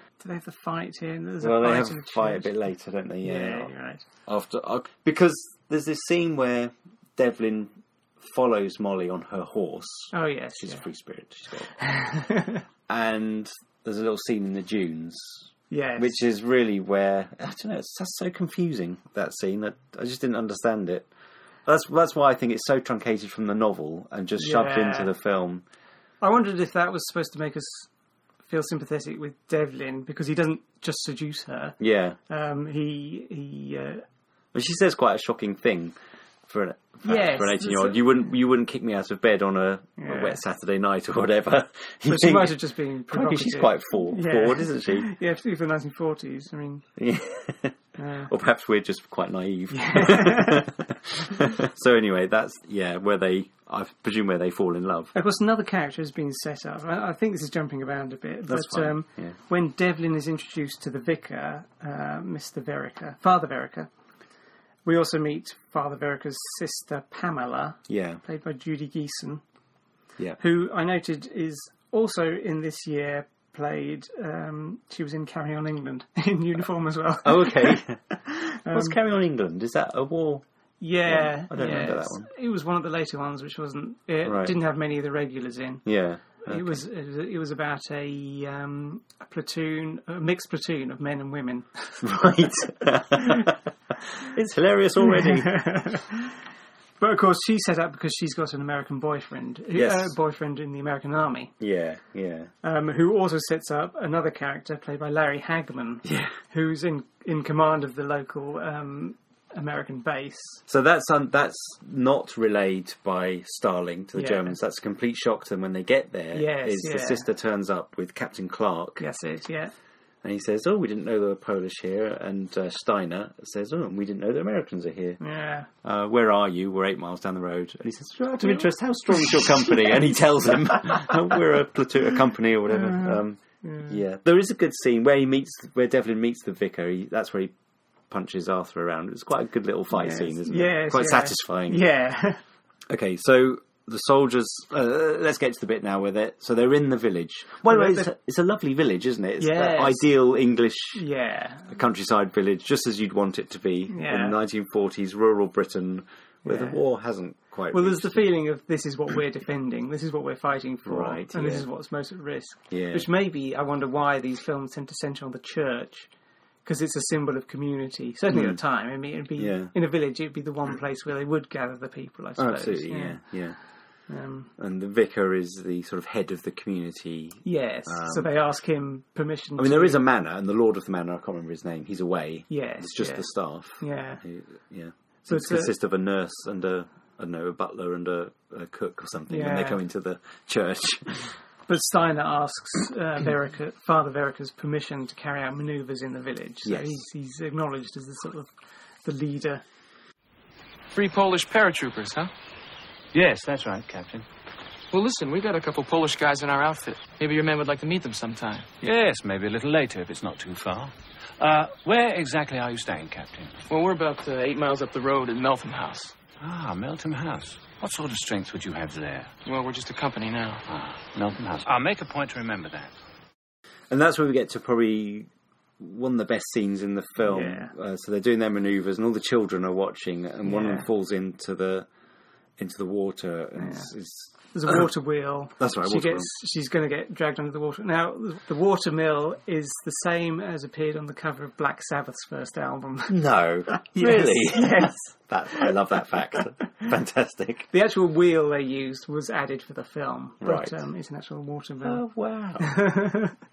Do they have the fight here? There's well, a fight they have in a the fight a church. bit later, don't they? Oh, Yeah, Yeah. you're right. After uh, because there's this scene where Devlin follows Molly on her horse. Oh yes, She's yeah. a free spirit. She's got. and there's a little scene in the dunes. yes. Which is really where I don't know. It's, that's so confusing that scene that I just didn't understand it. That's that's why I think it's so truncated from the novel and just shoved Yeah. into the film. I wondered if that was supposed to make us feel sympathetic with Devlin because he doesn't just seduce her. Yeah, Um, he he. Uh, But she says quite a shocking thing for an for, Yes, for an eighteen year old. that's- You wouldn't you wouldn't kick me out of bed on a, a Yeah. wet Saturday night or whatever. You but she think, might have just been. "Crikey, Provocative. she's quite for, Yeah. forward, isn't she? Yeah, particularly for the 1940s. I mean, uh, or perhaps we're just quite naive. so anyway, that's yeah where they I presume where they fall in love. Of course, another character has been set up. I, I think this is jumping around a bit, That's but fine, Um, yeah. when Devlin is introduced to the vicar, uh, Mr. Verica, Father Verica, We also meet Father Verica's sister Pamela, Yeah, played by Judy Geeson, yeah. who I noted is also in this year played. Um, she was in Carry On England in uniform as well. Oh, okay. Um, What's Carry On England? Is that a war? yeah, I don't yeah, remember that it's- It was one of the later ones, which wasn't. It Right. didn't have many of the regulars in. Yeah. It was it was- it was about a, um, a platoon, a mixed platoon of men and women. Right. it's hilarious already. But of course, she set up because she's got an American boyfriend, who- Yes. uh, boyfriend in the American Army, yeah, yeah. um, who also sets up another character played by Larry Hagman, who's in in command of the local um, American base. So that's un- that's not relayed by Starling to the Yeah. Germans. That's a complete shock to them when they get there. Yes, is yeah. the sister turns up with Captain Clark That's it. Yeah, and he says, "Oh, we didn't know there were Polish here." And uh, Steiner says, "Oh, and we didn't know the Americans are here. yeah. Uh, where are you? We're eight miles down the road." And he says, "Out of interest, how strong is your company?" And he tells him, "Oh, "We're a platoon, a company, or whatever." Um, yeah. there is a good scene where he meets where Devlin meets the vicar. He, that's where he punches Arthur around. It's quite a good little fight scene, isn't it? Yes, Quite yeah. satisfying. Yeah, Okay, so the soldiers. Uh, let's get to the bit now where they. So they're in the village. By the way, it's a, it's a lovely village, isn't it? It's that Yes. ideal English yeah, countryside village, just as you'd want it to be Yeah. in 1940s rural Britain, where the Yeah. war hasn't quite. Well, there's reached. the feeling of this is what we're defending, this is what we're fighting for, Right, and yeah. this is what's most at risk. Yeah. Which maybe I wonder why these films tend to centre on the church, because it's a symbol of community. Certainly at the time, I mean, it'd be Hmm. Yeah. Oh, in a village, it'd be the one place where they would gather the people. I suppose. absolutely, yeah, yeah. Um, And the vicar is the sort of head of the community. yes. so they ask him permission. Um, I mean, there is a manor, and the lord of the manor. I can't remember his name. He's away. Yes, it's just yeah. the staff. Yeah. who- yeah. So So it's it a- consists of a nurse and a I don't know a butler and a, a cook or something when they Yeah. come into the church. But Steiner asks uh, Verica, Father Verica's permission to carry out manoeuvres in the village. So Yes. he's, he's acknowledged as the sort of the leader. Three Polish paratroopers, huh? Yes, that's right, Captain. Well, listen, we got a couple Polish guys in our outfit. Maybe your men would like to meet them sometime. Yes, maybe a little later if it's not too far. Uh, where exactly are you staying, Captain? Well, we're about uh, eight miles up the road at Meltham House. Ah, Melton House. What sort of strength would you have there? Well, we're just a company now. Ah, Melton House. I'll make a point to remember that. and that's where we get to probably one of the best scenes in the film. Yeah. Uh, so they're doing their manoeuvres, and all the children are watching, and one of Yeah. them falls into the into the water, and it's, it's There's a water wheel. Uh, That's right, She water gets. She's going to get dragged under the water. Now, the- the water mill is the same as appeared on the cover of Black Sabbath's first album. no, Yes, really. yes. that I love that fact. Fantastic. The actual wheel they used was added for the film, but Right. um, it's an actual water mill. Oh wow,